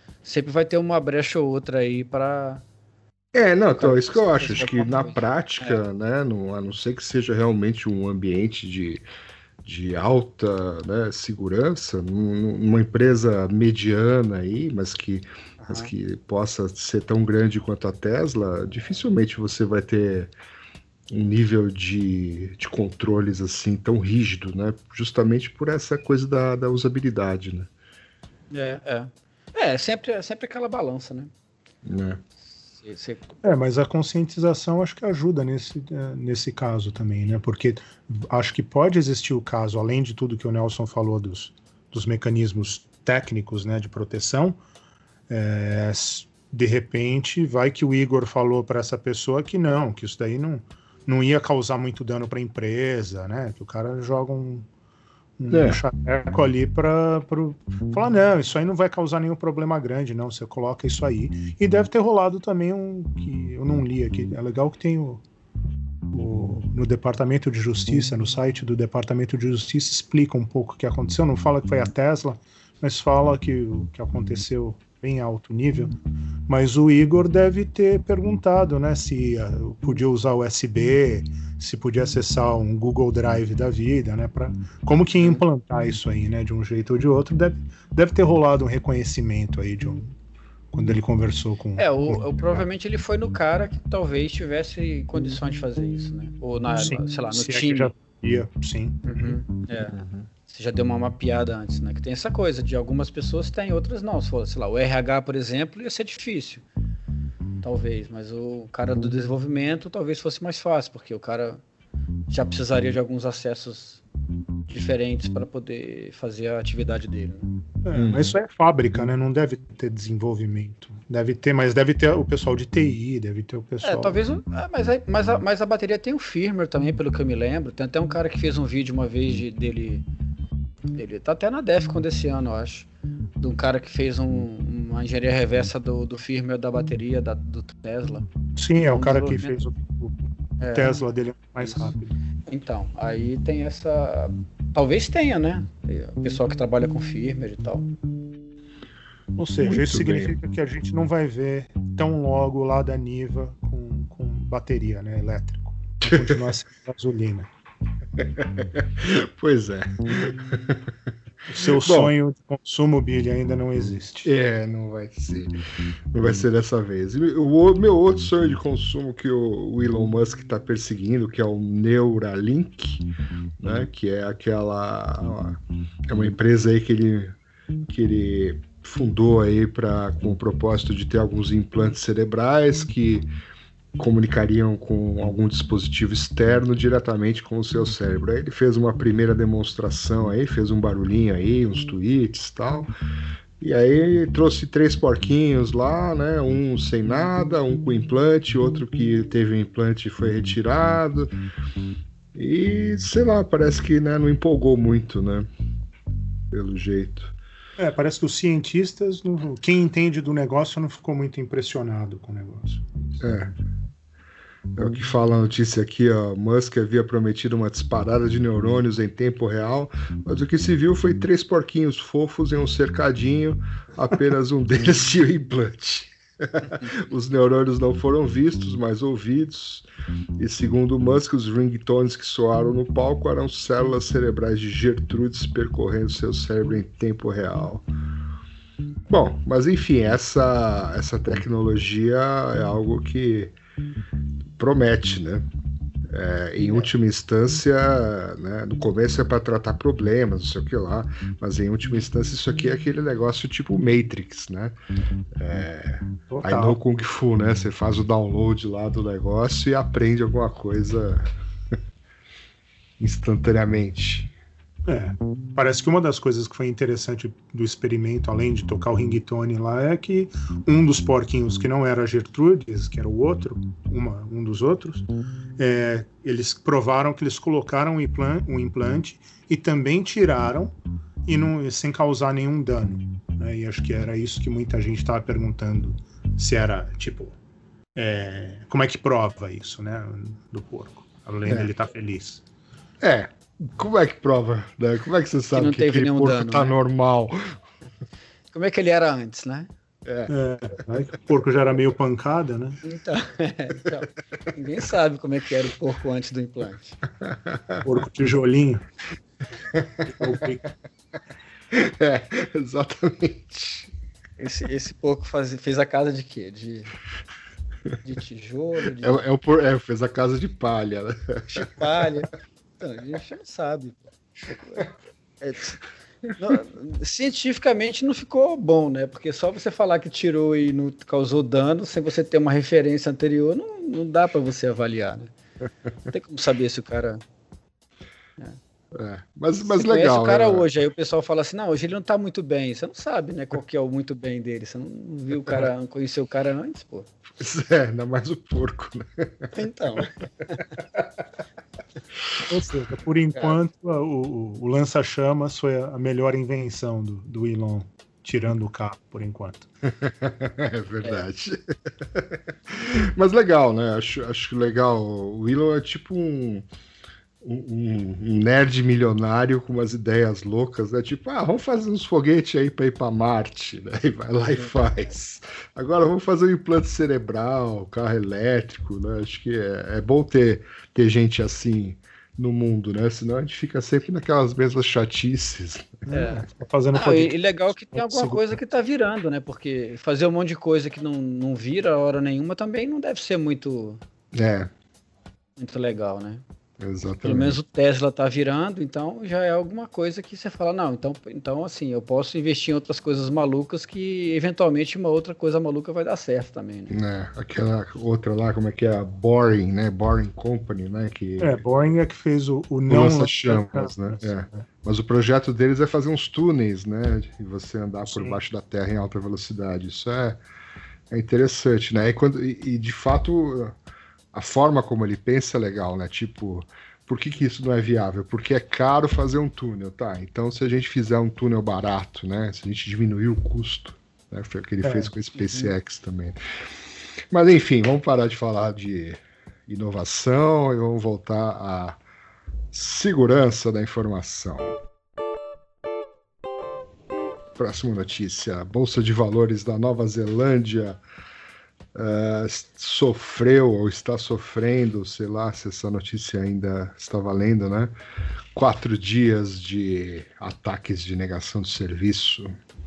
sempre vai ter uma brecha ou outra aí para. É, não, então, é isso que eu acho. Acho que na prática, é. né, não, a não ser que seja realmente um ambiente de de alta né, segurança, numa empresa mediana aí, mas que, mas que possa ser tão grande quanto a Tesla, dificilmente você vai ter um nível de, de controles assim tão rígido, né? Justamente por essa coisa da, da usabilidade, né? É, é. É, sempre, é sempre aquela balança, né? É. É, mas a conscientização acho que ajuda nesse, é, nesse caso também, né? Porque acho que pode existir o caso, além de tudo que o Nelson falou dos, dos mecanismos técnicos né, de proteção, é, de repente vai que o Igor falou para essa pessoa que não, que isso daí não, não ia causar muito dano para a empresa, né? Que o cara joga um é. chaveco ali para falar, não, isso aí não vai causar nenhum problema grande, não. Você coloca isso aí. E deve ter rolado também um que eu não li aqui. É legal que tem o, o, no Departamento de Justiça, no site do Departamento de Justiça, explica um pouco o que aconteceu. Não fala que foi a Tesla, mas fala que o que aconteceu bem alto nível, mas o Igor deve ter perguntado, né, se uh, podia usar USB, se podia acessar um Google Drive da vida, né, para como que implantar isso aí, né, de um jeito ou de outro, deve, deve ter rolado um reconhecimento aí de um quando ele conversou com. É, o, com... o provavelmente ele foi no cara que talvez tivesse condições de fazer isso, né? Ou na, sim, sei lá, no time. É já ia, sim. Uhum, é. Uhum. Você já deu uma mapeada antes, né? Que tem essa coisa de algumas pessoas têm, outras não. Se for, sei lá, o RH, por exemplo, ia ser difícil. Talvez, mas o cara do desenvolvimento talvez fosse mais fácil, porque o cara já precisaria de alguns acessos diferentes para poder fazer a atividade dele. Né? É, mas isso é fábrica, né? Não deve ter desenvolvimento. Deve ter, mas deve ter o pessoal de TI, deve ter o pessoal. É, talvez. É, mas, a, mas, a, mas a bateria tem o firmware também, pelo que eu me lembro. Tem até um cara que fez um vídeo uma vez de, dele ele tá até na Defcon desse ano, eu acho. De um cara que fez um, uma engenharia reversa do, do firmware da bateria da, do Tesla. Sim, é o cara que fez o, o é, Tesla dele mais isso. rápido. Então, aí tem essa. Talvez tenha, né? O pessoal que trabalha com firmware e tal. Ou seja, Muito isso significa que a gente não vai ver tão logo lá da Niva com, com bateria, né, elétrico. Vai continuar sendo gasolina. Pois é. O seu sonho de consumo, Billy, ainda não existe. É, não vai ser. Não vai ser dessa vez. O meu outro sonho de consumo que o Elon Musk está perseguindo, que é o Neuralink, né? Que é aquela é uma empresa aí que ele que ele fundou aí para com o propósito de ter alguns implantes cerebrais que comunicariam com algum dispositivo externo diretamente com o seu cérebro. Aí ele fez uma primeira demonstração aí, fez um barulhinho aí, uns tweets e tal. E aí trouxe três porquinhos lá, né? Um sem nada, um com implante, outro que teve o implante e foi retirado. E sei lá, parece que né, não empolgou muito, né? Pelo jeito. É, parece que os cientistas, quem entende do negócio, não ficou muito impressionado com o negócio. É. É o que fala a notícia aqui, ó. Musk havia prometido uma disparada de neurônios em tempo real, mas o que se viu foi três porquinhos fofos em um cercadinho, apenas um deles tinha o implante. os neurônios não foram vistos, mas ouvidos. E segundo Musk, os ringtones que soaram no palco eram células cerebrais de Gertrudes percorrendo seu cérebro em tempo real. Bom, mas enfim, essa, essa tecnologia é algo que promete, né? É, em última instância, né, no começo é para tratar problemas, não sei o que lá, mas em última instância isso aqui é aquele negócio tipo Matrix, né? É, aí no Kung Fu, né? Você faz o download lá do negócio e aprende alguma coisa instantaneamente. É, parece que uma das coisas que foi interessante do experimento, além de tocar o ringtone lá, é que um dos porquinhos que não era Gertrudes, que era o outro, uma, um dos outros, é, eles provaram que eles colocaram um implan- um implante e também tiraram e não, sem causar nenhum dano. né? E acho que era isso que muita gente estava perguntando se era tipo é, como é que prova isso, né, do porco, além É. dele estar feliz. É, como é que prova? Né? Como é que você sabe não que, teve aquele nenhum porco dano, tá né? normal? Como é que ele era antes, né? É. É, que o porco já era meio pancada, né? Então, então, ninguém sabe como é que era o porco antes do implante. Porco tijolinho. É, exatamente. Esse, esse porco faz, fez a casa de quê? De, de tijolo, de É, o- é o por- é, fez a casa de palha, né? palha. Então, a gente não sabe. É, não, cientificamente não ficou bom, né? Porque só você falar que tirou e não causou dano, sem você ter uma referência anterior, não, não dá para você avaliar, né? Não tem como saber se o cara. É, Mas, mas você conhece legal. o cara né? hoje, aí o pessoal fala assim, não, hoje ele não tá muito bem. Você não sabe, né, qual que é o muito bem dele. Você não viu o cara, não conheceu o cara antes, pô. É, ainda mais o porco, né? Então. Ou seja, por enquanto, a- o, o- o lança-chamas foi a melhor invenção do, do Elon, tirando o carro, por enquanto. É verdade. Mas legal, né? Acho, acho legal. O Willow é tipo um, um, um nerd milionário com umas ideias loucas, né? Tipo, ah, vamos fazer uns foguetes aí para ir para Marte, né? E vai lá e faz. Agora vamos fazer um implante cerebral, carro elétrico, né? Acho que é, é bom ter, ter gente assim no mundo, né? Senão a gente fica sempre naquelas mesmas chatices. É. Tá fazendo Ah, e, e legal que tem alguma coisa que tá virando, né? Porque fazer um monte de coisa que não, não vira a hora nenhuma também não deve ser muito, É, muito legal, né? Pelo exatamente. menos o Tesla tá virando, então já é alguma coisa que você fala, não, então, então assim, eu posso investir em outras coisas malucas que eventualmente uma outra coisa maluca vai dar certo também, né? É, aquela outra lá, como é que é? A Boring, né? Boring Company, né? Que É, Boeing é que fez o, o não lança-chamas, né? É. Mas o projeto deles é fazer uns túneis, né? E você andar por Sim. baixo da terra em alta velocidade. Isso é, é interessante, né? E, quando, e, e, de fato a forma como ele pensa é legal, né? Tipo, por que, que isso não é viável? Porque é caro fazer um túnel, tá? Então se a gente fizer um túnel barato, né? Se a gente diminuir o custo, né? Foi o que ele É. fez com a SpaceX também. Mas enfim, vamos parar de falar de inovação e vamos voltar à segurança da informação. próxima notícia. A Bolsa de Valores da Nova Zelândia uh, sofreu ou está sofrendo, sei lá se essa notícia ainda está valendo, né? Quatro dias de ataques de negação de serviço.